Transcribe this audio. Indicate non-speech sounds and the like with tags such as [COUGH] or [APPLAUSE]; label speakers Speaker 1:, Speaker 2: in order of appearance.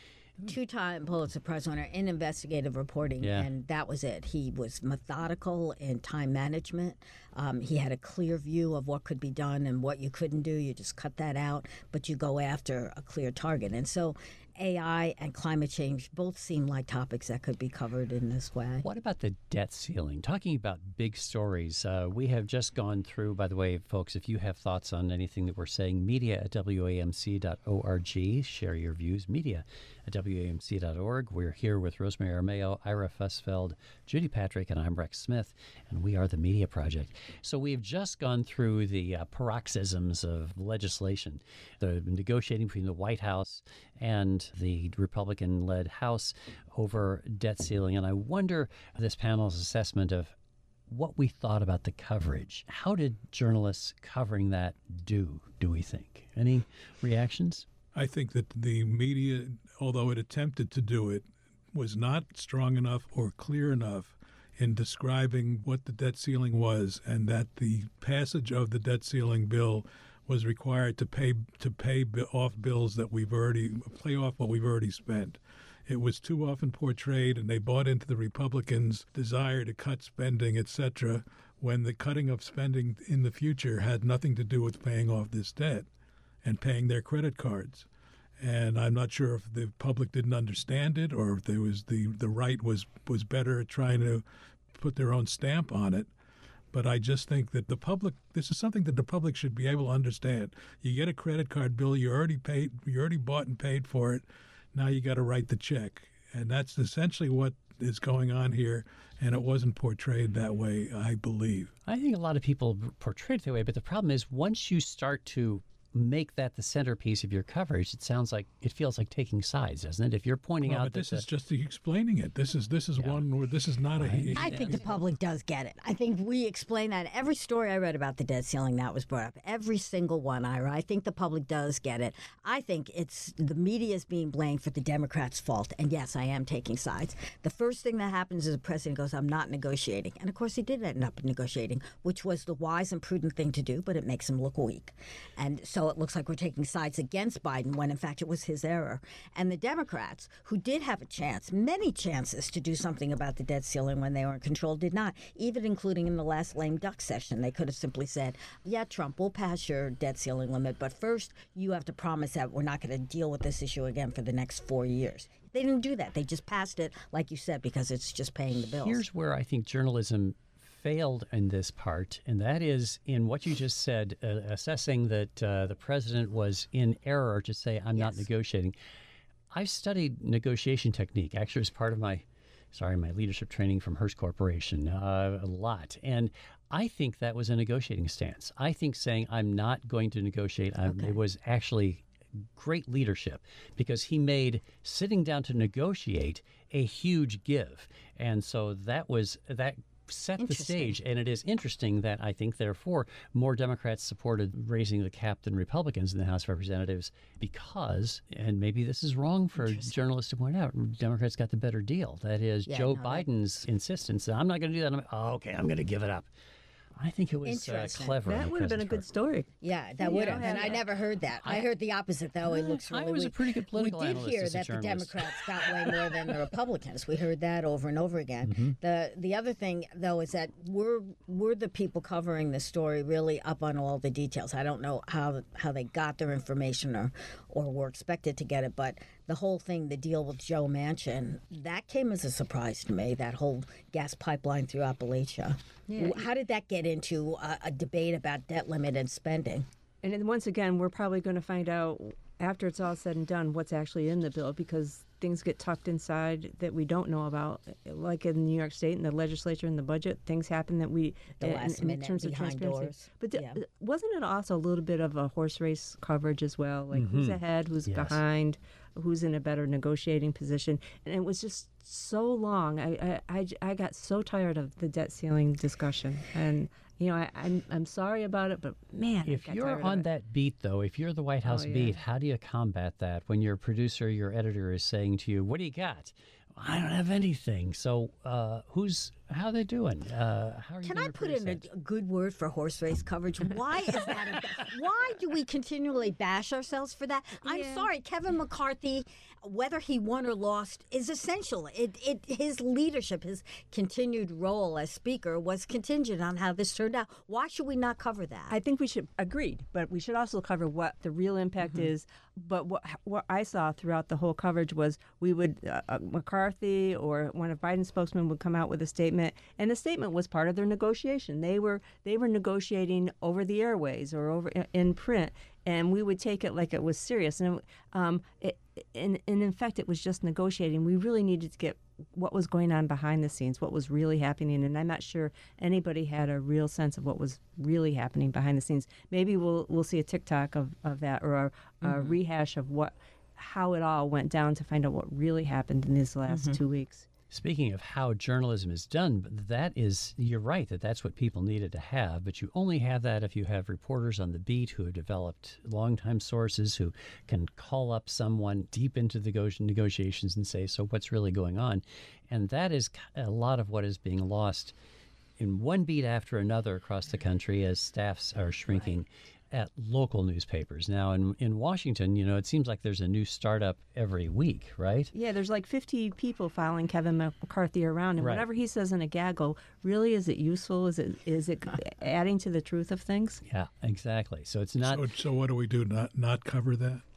Speaker 1: two-time Pulitzer Prize winner in investigative reporting,
Speaker 2: Yeah.
Speaker 1: and that was it. He was methodical in time management. Um, he had a clear view of what could be done and what you couldn't do. You just cut that out, but you go after a clear target. And so, AI and climate change both seem like topics that could be covered in this way.
Speaker 2: What about the debt ceiling? Talking about big stories, uh, we have just gone through, by the way, folks, if you have thoughts on anything that we're saying, media at wamc.org. Share your views, media at wamc.org. We're here with Rosemary Armao, Ira Fusfeld, Judy Patrick, and I'm Rex Smith, and we are the Media Project. So we've just gone through the uh, paroxysms of legislation, the negotiating between the White House and the Republican led House over debt ceiling. And I wonder this panel's assessment of what we thought about the coverage. How did journalists covering that do, do we think? Any reactions?
Speaker 3: I think that the media, although it attempted to do it, was not strong enough or clear enough in describing what the debt ceiling was and that the passage of the debt ceiling bill was required to pay to pay off bills that we've already pay off what we've already spent. It was too often portrayed, and they bought into the Republicans' desire to cut spending, etc., when the cutting of spending in the future had nothing to do with paying off this debt and paying their credit cards. And I'm not sure if the public didn't understand it or if there was the, the right was, was better at trying to put their own stamp on it. But I just think that the public, this is something that the public should be able to understand. You get a credit card bill, you already paid, you already bought and paid for it. Now you got to write the check. And that's essentially what is going on here. And it wasn't portrayed that way, I believe.
Speaker 2: I think a lot of people portray it that way, but the problem is once you start to make that the centerpiece of your coverage, it sounds like it feels like taking sides, doesn't it? If you're pointing
Speaker 3: Well,
Speaker 2: out
Speaker 3: but
Speaker 2: that
Speaker 3: this
Speaker 2: the-
Speaker 3: is just the explaining it. This is this is one where this is not a.
Speaker 1: I think the public does get it. I think we explain that. Every story I read about the debt ceiling that was brought up, every single one, Ira, I think the public does get it. I think it's the media is being blamed for the Democrats' fault. And yes, I am taking sides. The first thing that happens is the president goes, I'm not negotiating. And of course, he did end up negotiating, which was the wise and prudent thing to do, but it makes him look weak. And so it looks like we're taking sides against Biden when in fact it was his error. And the Democrats, who did have a chance, many chances to do something about the debt ceiling when they were in control, did not, even including in the last lame duck session. They could have simply said, Yeah, Trump, we'll pass your debt ceiling limit, but first you have to promise that we're not going to deal with this issue again for the next four years. They didn't do that. They just passed it, like you said, because it's just paying the bills.
Speaker 2: Here's where I think journalism failed in this part, and that is in what you just said, uh, assessing that uh, the president was in error to say, I'm not negotiating. I've studied negotiation technique, actually, as part of my, sorry, my leadership training from Hearst Corporation, uh, a lot. And I think that was a negotiating stance. I think saying, I'm not going to negotiate, I'm, it was actually great leadership because he made sitting down to negotiate a huge give. And so that was that set the stage and it is interesting that I think therefore more Democrats supported raising the cap than Republicans in the House of Representatives because and maybe this is wrong for journalists to point out Democrats got the better deal. That is
Speaker 1: Yeah,
Speaker 2: Joe
Speaker 1: no, that-
Speaker 2: Biden's insistence that I'm not going to do that. I'm, oh, okay I'm going to give it up I think it was uh,
Speaker 1: Interesting.
Speaker 2: clever
Speaker 4: That would have been a good story.
Speaker 1: Yeah, that
Speaker 4: you
Speaker 1: would
Speaker 4: know,
Speaker 1: have. And I never heard that. I,
Speaker 2: I-
Speaker 1: heard the opposite, though. It looks
Speaker 2: I
Speaker 1: really
Speaker 2: was a pretty good political
Speaker 1: We did
Speaker 2: analyst
Speaker 1: hear that the. Democrats got way more than the [LAUGHS] Republicans. We heard that over and over again.
Speaker 2: Mm-hmm.
Speaker 1: The the other thing, though, is that we're we're the people covering the story really up on all the details. I don't know how how they got their information or or were expected to get it, but the whole thing, the deal with Joe Manchin, that came as a surprise to me. That whole gas pipeline through Appalachia. How did that get into a, a debate about debt limit and spending?
Speaker 4: And then once again, we're probably going to find out after it's all said and done what's actually in the bill because things get tucked inside that we don't know about. Like in New York State and the legislature and the budget, things happen that we
Speaker 1: The
Speaker 4: in-
Speaker 1: last
Speaker 4: in,
Speaker 1: minute
Speaker 4: terms of transparency.
Speaker 1: doors.
Speaker 4: But the-
Speaker 1: Yeah.
Speaker 4: wasn't it also a little bit of a horse race coverage as well? Like who's mm-hmm. ahead, who's
Speaker 2: Yes.
Speaker 4: behind, who's in a better negotiating position? And it was just so long. I, I, I got so tired of the debt ceiling discussion and. You know, I, I'm I'm sorry about it, but man, I
Speaker 2: If you're on that beat, though, if you're the White House
Speaker 4: Oh, yeah.
Speaker 2: beat, how do you combat that when your producer, your editor is saying to you, "What do you got?" I don't have anything. So, uh, who's how are they doing? Uh, how are?
Speaker 1: Can
Speaker 2: gonna
Speaker 1: I put in a, a good word for horse race coverage? Why is that? A, [LAUGHS] why do we continually bash ourselves for that? I'm
Speaker 4: Yeah.
Speaker 1: sorry, Kevin McCarthy, whether he won or lost, is essential. It, it, his leadership, his continued role as speaker, was contingent on how this turned out. Why should we not cover that?
Speaker 4: I think we should agreed, but we should also cover what the real impact is. But what what I saw throughout the whole coverage was we would uh, uh, McCarthy or one of Biden's spokesmen would come out with a statement, and the statement was part of their negotiation. They were they were negotiating over the airways or over in, in print, and we would take it like it was serious. And um, it, and, and in fact, it was just negotiating. We really needed to get what was going on behind the scenes, what was really happening, and I'm not sure anybody had a real sense of what was really happening behind the scenes. Maybe we'll we'll see a TikTok of, of that or a, a rehash of what how it all went down to find out what really happened in these last two weeks.
Speaker 2: Speaking of how journalism is done, that is, you're right that that's what people needed to have, but you only have that if you have reporters on the beat who have developed longtime sources who can call up someone deep into the negotiations and say, so what's really going on? And that is a lot of what is being lost in one beat after another across the country as staffs are shrinking at local newspapers. Now, in, in Washington, you know, it seems like there's a new startup every week, right?
Speaker 4: Yeah, there's like 50 people following Kevin McCarthy around, and
Speaker 2: Right.
Speaker 4: whatever he says in a gaggle, really is it useful? Is it is it adding to the truth of things?
Speaker 2: Yeah, exactly. So it's not.
Speaker 3: So, so what do we do? Not not cover that?